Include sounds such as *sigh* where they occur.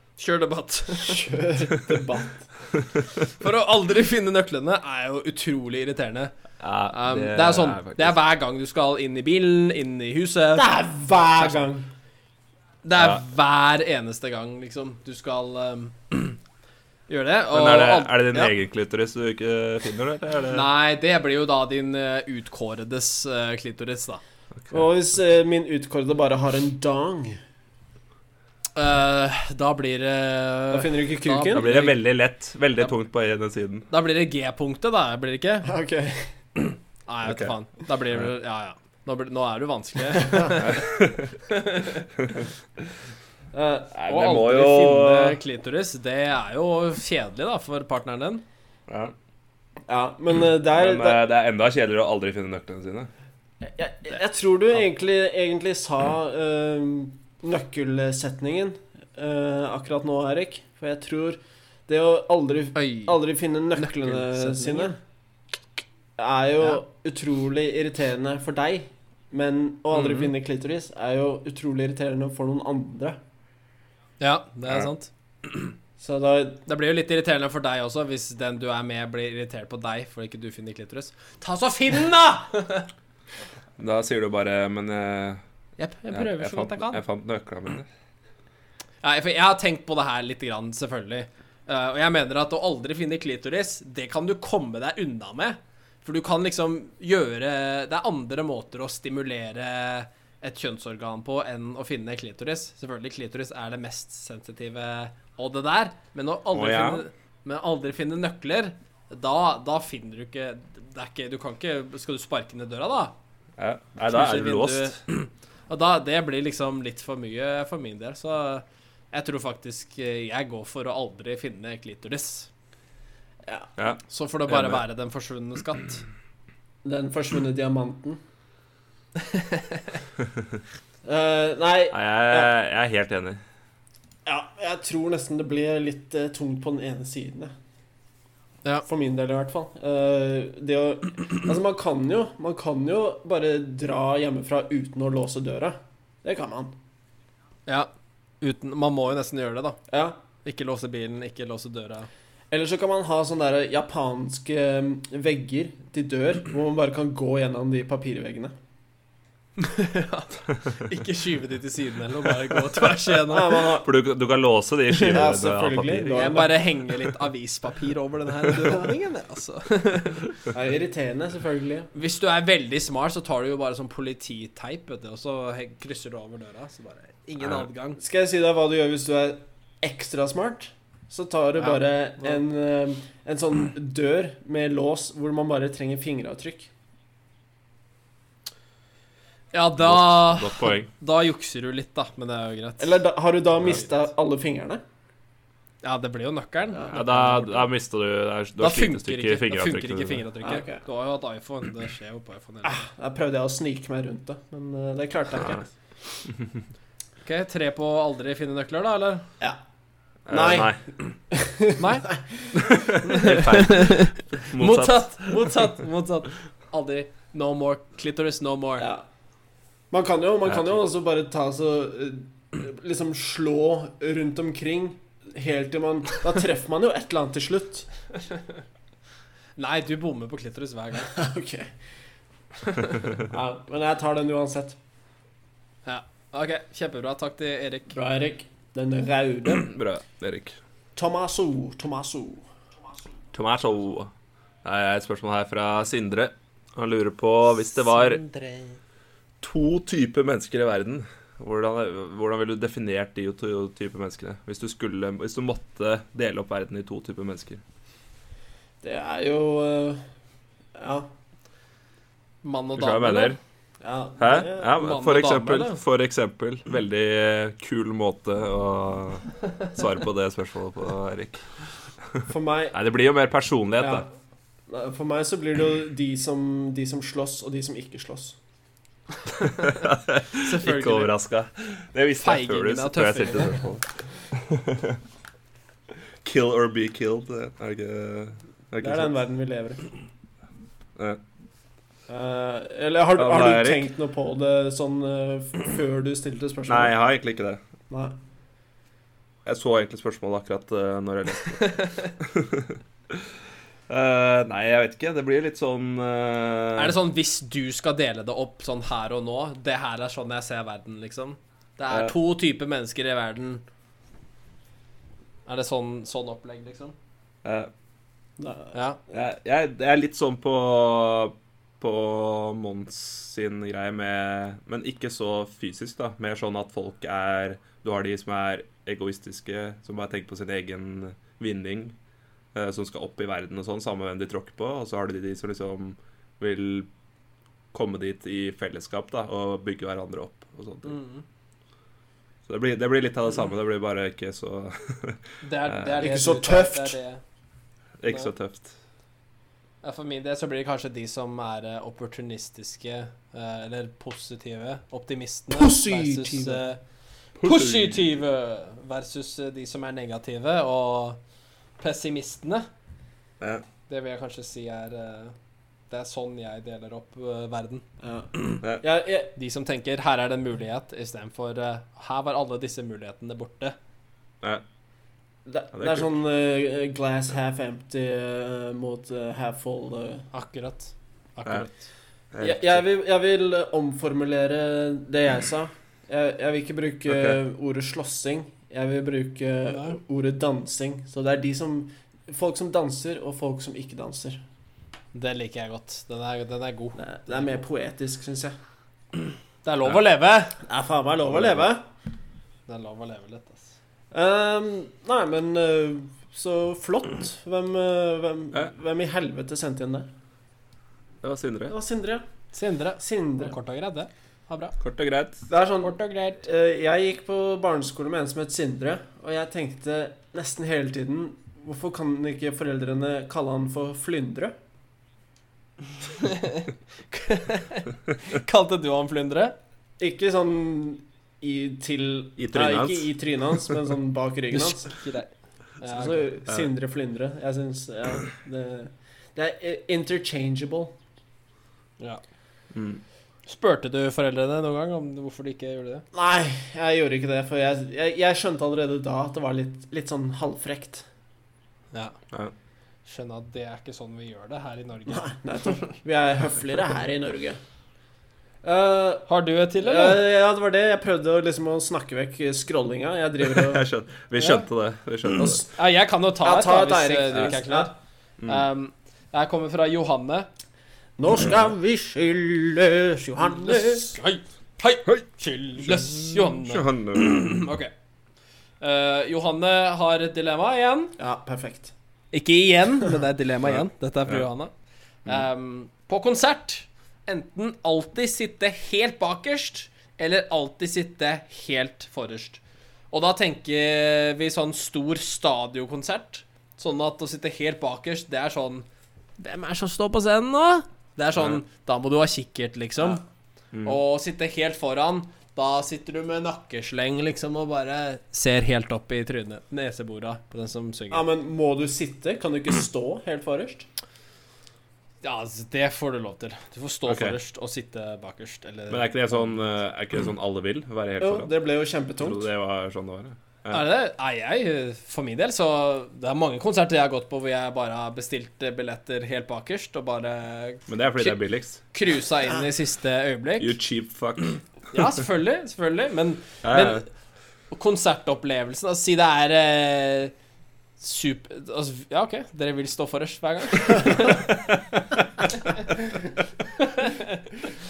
Kjør debatt. kjør debatt. For å aldri finne nøklene er jo utrolig irriterende. Ja, Um, det, er sånn, det er faktisk- hver gang du skal inn i bilen, inn i huset. Det er hver gang! Det er Ja. hver eneste gang, liksom. Du skal um, *clears throat* gjøre det. Men er det, og- er det din ja. egen klitoris du ikke finner, eller? Er det, Nei, det blir jo da din eh, utkåredes eh, klitoris, da. Og hvis eh, min utkårede bare har en dong, Eh, da blir det da finner du ikke Da kuken? blir det veldig lett. Ja. Veldig tungt på ene *laughs* siden. Da blir det G-punktet, da, blir det ikke? Ok. Nei, jeg vet Ok. ikke faen. Da blir det Ja, ja. Nå, blir, nå er du vanskelig. Eh, Nei, Å det må aldri jo- finne klitoris, det er jo kjedelig, da, for partneren din. Ja. Ja, men eh, der, Men der eh, det er enda kjedeligere å aldri finne nøklene sine. jeg, jeg tror du egentlig, egentlig sa eh, nøkkelsetningen eh, akkurat nå, Erik. For jeg tror det å aldri, Oi. aldri finne nøklene Nøkkelsetningen. sine er jo Ja. utrolig irriterende for deg. Men å aldri Mhm. finne klitoris er jo utrolig irriterende for noen andre. Ja, det Ja. er sant. Så da Det blir jo litt irriterende for deg også, hvis den du er med, blir irritert på deg fordi ikke du finner klitoris. Ta så finn den, da! Da sier du bare Men eh, Jepp, jeg prøver så godt jeg fant, kan. jeg fant nøklene mine. Nei, for jeg har tenkt på det her litt, grann, selvfølgelig. Eh, og jeg mener at å aldri finne klitoris, det kan du komme deg unna med. For du kan liksom gjøre Det er andre måter å stimulere et kjønnsorgan på enn å finne klitoris. Selvfølgelig, klitoris er det mest sensitive og det der, men å aldri, Å, ja. finne, men aldri finne nøkler da, da finner du ikke Det er ikke Du kan ikke Skal du sparke ned døra, da? Ja. Nei, da er Knuse du låst. Og da, det blir liksom litt for mye for min del, så jeg tror faktisk eh, jeg går for å aldri finne klitoris. Ja. Så får det bare Enig. være den forsvunne skatt. Den forsvunne diamanten Eh, Nei, Nei, jeg, jeg er helt enig. ja, jeg tror nesten det blir litt eh, tungt på den ene siden. jeg. Ja. For min del, i hvert fall. Eh, det å Altså, man kan jo Man kan jo bare dra hjemmefra uten å låse døra. Det kan man. ja. Uten, man må jo nesten gjøre det, da. Ja. Ikke låse bilen, ikke låse døra. Eller så kan man ha sånne der japanske eh, vegger til dør, hvor man bare kan gå gjennom de papirveggene. Ikke skyve de til siden eller noe, bare gå tvers igjennom. Ja, man har, For du, du kan låse de skivene Ja, av selvfølgelig. papir. Da- Jeg bare henger litt avispapir over denne underholdningen. jeg, Altså. det er irriterende, selvfølgelig. Hvis du er veldig smart, så tar du jo bare sånn polititeip, vet du, og så he- krysser du over døra. Så bare ingen Ja. adgang. Skal jeg si deg hva du gjør hvis du er ekstra smart? Så tar du Ja. bare Ja. en, eh, en sånn dør med lås hvor man bare trenger fingeravtrykk. Ja, da Godt poeng. Da jukser du litt, da, men det er jo greit. Eller da, har du da mista alle fingrene? Ja, det blir jo nøkkelen. Ja, da, da mister du Da, da da funker ikke, da fingeravtrykket. funker ikke fingeravtrykket. Ah, ok. Ah. Du har jo hatt iPhone. Det skjer jo på iPhone. hele tiden. Der prøvde jeg å snike meg rundt det, men eh, det klarte jeg ikke. OK, tre på aldri finne nøkler, da, *laughs* eller? Ja. Eh, Nei. Nei? Helt feil. *laughs* Motsatt. Motsatt. *laughs* Motsatt. motsatt. Aldri. No more. Clitoris, no more. Ja. Man kan jo, man Ja, kan jo typ. også bare ta så eh, Liksom slå rundt omkring helt til man Da treffer man jo et eller annet til slutt. Nei, du bommer på klitoris hver gang. Ok. Ja, men jeg tar den uansett. OK, kjempebra. Takk til Erik. Bra, Erik. Den raude. Bra, Erik. Tomaso, Tomaso. Tomato. Det er et spørsmål her fra Sindre. Han lurer på hvis det var to typer mennesker i verden, hvordan, hvordan ville du definert de to typer menneskene? Hvis du, skulle, hvis du måtte dele opp verden i to typer mennesker. Det er jo eh, Ja. Mann og Skjønner du dame. hva jeg eller? mener? ja Hæ? det- Ja, mann og for dame, eksempel. eller? For eksempel. Veldig eh, kul måte å svare på det spørsmålet på, Erik. For meg Nei, det blir jo mer personlighet, ja. *laughs* da. Nei, For meg så blir det jo de som, de som slåss, og de som ikke slåss. Selvfølgelig. Ikke overraska. Det visste jeg før du Feigingen er før jeg tøffere. stilte spørsmålet. *laughs* Kill or be killed, er det ikke er Det ikke er den sånn? verden vi lever i. Ja. Eh, eller har, du- Ja, har nei, du Erik. tenkt noe på det sånn eh, f- før du stilte spørsmålet? Nei, jeg har egentlig ikke det. Nei. Jeg så egentlig spørsmålet akkurat eh, når jeg leste det. *laughs* Eh, nei, jeg vet ikke. Det blir litt sånn Er det sånn hvis du skal dele det opp sånn her og nå Det her er sånn jeg ser verden, liksom? Det Ja. er to typer mennesker i verden. Er det sånn, sånn opplegg, liksom? eh, Ja. jeg, jeg, jeg er litt sånn på På Mons sin greie med Men ikke så fysisk, da. Mer sånn at folk er Du har de som er egoistiske, som bare tenker på sin egen vinning, eh, som skal opp i verden og sånn, samme hvem de tråkker på. Og så har du de som liksom vil komme dit i fellesskap da, og bygge hverandre opp og sånt. Mm. Så det blir, det blir litt av det samme. Det blir bare ikke så, *laughs* Det er, det er Eh, Ikke det så du- tøft. Det er det. ikke så tøft. Ja, for min del så blir det kanskje de som er eh, opportunistiske, eh, eller positive, optimistene Positive. versus eh, Positive versus eh, de som er negative, og pessimistene. Ja. Det vil jeg kanskje si er eh, Det er sånn jeg deler opp eh, verden. Ja. Jeg, jeg, De som tenker 'her er det en mulighet', istedenfor uh, 'her var alle disse mulighetene borte'. Ja. Ja, det det, er det er sånn eh, glass half empty eh, mot eh, half full. eh. Akkurat. Akkurat. Jeg, jeg, vil, jeg vil eh, omformulere det jeg sa. Jeg, jeg vil ikke bruke Ok. ordet slåssing. Jeg vil bruke Nei. ordet dansing. Så det er de som Folk som danser, og folk som ikke danser. Det liker jeg godt. Den er, den er god. Det er, det er mer poetisk, syns jeg. Det er Ja. lov å leve! Det er faen meg lov å leve. Det er lov å leve litt, altså. Ehm, nei, men eh, så flott. Hvem, eh, hvem, Ja. hvem i helvete sendte inn det? Det var Sindre. Det var Sindre. ja. Sindre. Sindre. Kort og greit, det. Ha bra. Kort og greit. Det er sånn Kort og greit. Eh, Jeg gikk på barneskole med en som het Sindre, og jeg tenkte nesten hele tiden Hvorfor kan ikke foreldrene kalle han for Flyndre? *laughs* Kalte du han Flyndre? Ikke sånn i, til I trynet nei, hans. Ikke i trynet hans, men sånn *laughs* bak ryggen hans. Greit. Ja, Så, ok. så Sindre Flyndre. Jeg syns Ja, det, det er eh, interchangeable. ja. Mm. Spurte du foreldrene noen gang om hvorfor de ikke gjorde det? Nei, jeg gjorde ikke det, for jeg, jeg, jeg skjønte allerede da at det var litt, litt sånn halvfrekt. Ja. Ja. Skjønner at det er ikke sånn vi gjør det her i Norge. Nei, nettopp. Vi er høfligere her i Norge. Eh, Har du et til, Ja, eller? ja, det var det. Jeg prøvde å, liksom, å snakke vekk scrollinga. Jeg driver og *laughs* Jeg skjønte, vi skjønte det. Vi skjønte det. Ja, jeg kan jo ta Ja, et, ta da, et, da, hvis Erik. eh, du ikke er klar. Mm. Um, jeg kommer fra Johanne. Nå skal vi skyldes Johannes. Hei, hei, hei. Skyldes Johanne. *clears throat* Johanne. Ok. Eh, Johanne har et dilemma igjen. Ja, perfekt. Ikke igjen, men det er et dilemma Ja. igjen. Dette er fru Ja. Johanna. Ehm, på konsert enten alltid sitte helt bakerst, eller alltid sitte helt forrest. Og da tenker vi sånn stor stadiokonsert. Sånn at å sitte helt bakerst, det er sånn Hvem er det som står på scenen nå? Det er sånn Da må du ha kikkert, liksom. Mm. Og sitte helt foran. Da sitter du med nakkesleng, liksom, og bare ser helt opp i trynet. Nesebora på den som synger. Ja, men må du sitte? Kan du ikke stå helt forrest? Ja, altså, det får du lov til. Du får stå Ok. forrest og sitte bakerst. Eller Men er ikke det sånn, eh, er ikke det sånn alle vil? Være helt Jo, foran? det ble jo Jeg trodde kjempetungt. det var sånn det var. ja. Er det det? Nei, jeg, for min del, så Det er mange konserter jeg har gått på hvor jeg bare har bestilt eh, billetter helt bakerst og bare Men det er fordi det er billigst. cruisa inn i siste You øyeblikk. cheap fuck. *laughs* Ja, selvfølgelig. selvfølgelig Men, Ja, ja. men konsertopplevelsen Altså, si det er eh, super altså, Ja, OK, dere vil stå forrest hver gang.